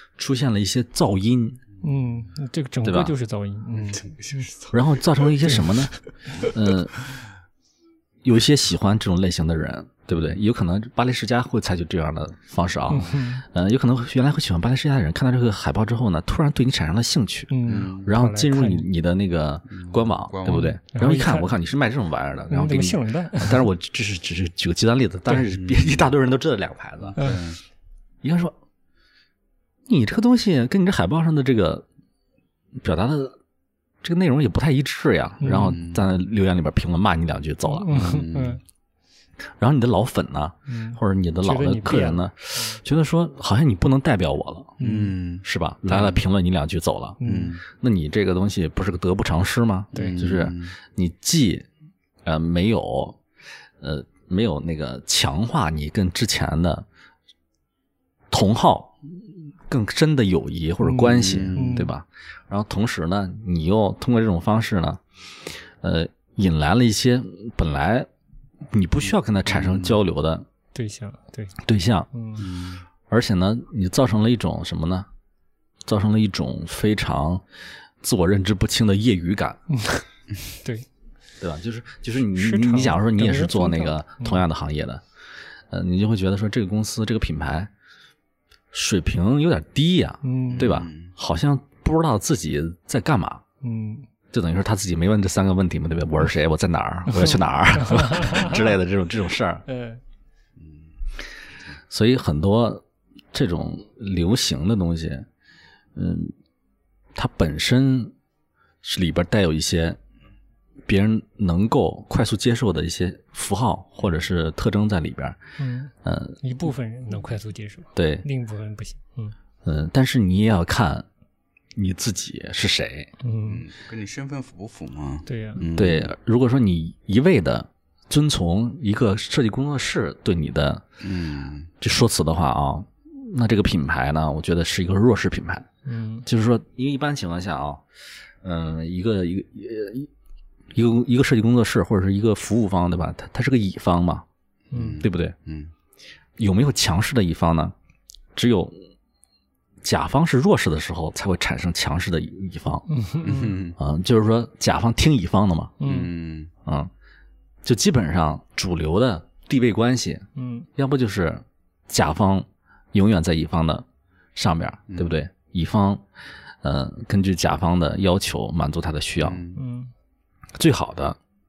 出现了一些噪 音，嗯，这个整对吧个就是噪音。嗯然后造成了一些什么 呢？呃，有一些喜欢这种类型的人，对不对？有可能巴黎世家会采取这样的方式啊，嗯呃，有可能原来会喜欢巴黎世家的人看到这个海报之后呢，突然对你产生了兴趣，嗯，然后跑来进入看你你的那个官网，嗯官网对不对？然然后后一一看看，我靠，你是卖这种玩意儿的，然嗯后这给个你性冷淡。但是我只是只是举个极端例子，当然是嗯别一大堆人都知道两个牌子。嗯一看说，你这个东西跟你这海报上的这个表达的这个内容也不太一致呀。然后嗯在留言里边评论骂你两句走了。嗯嗯然后你的老粉呢，嗯，或者你的老觉得的你客人呢，觉得说好像你不能代表我了，嗯是吧？来了评论你两句走了，嗯那你这个东西不是个得不偿失吗？对就是嗯你既呃没有呃没有那个强化你跟之前的同好更深的友谊或者关系，嗯对吧？然后同时呢，你又通过这种方式呢，呃，引来了一些本来你不需要跟他产嗯生交流的对象对，对象，嗯而且呢，你造成了一种什么呢？造成了一种非常自我认知不清的业余感，嗯对，对吧？就是就是你市你场你假如说你也整是个做风嗯那尚个同样的行业的，呃，你就会觉得说这个公司这个品牌水平有点低呀、嗯，对吧嗯？好像不知道自己在干嘛，嗯，就等于说他自己没问这三个问题嘛，对吧？我是谁？我在哪儿？我要去哪 儿？ 之类的这种这种事儿。呃，所以很多这种流行的东西，嗯，它本身是里边带有一些别人能够快速接受的一些符号或者是特征在里边儿。嗯，嗯，一部分人能快速接受，对，另一部分不行。嗯嗯，但是你也要看你自己是谁。嗯，跟你身份符不符嘛？对呀、嗯，对，如果说你一味的遵从一个设计工作室对你的嗯，这说辞的话啊，那这个品牌呢，我觉得是一个弱势品牌。嗯就是说，因为一般情况下啊，嗯，一个一个呃一一个一个设计工作室或者是一个服务方，对吧？它它是个乙方嘛，嗯对不对？嗯有没有强势的乙方呢？只有甲方是弱势的时候，才会产生强势的乙乙方。嗯嗯嗯啊、就是说甲方听乙方的嘛，嗯嗯啊、就基本上主流的地位关系，嗯要不就是甲方永远在乙方的上边儿，对不对？乙方，呃，根据甲方的要求满足他的需要，嗯嗯最好的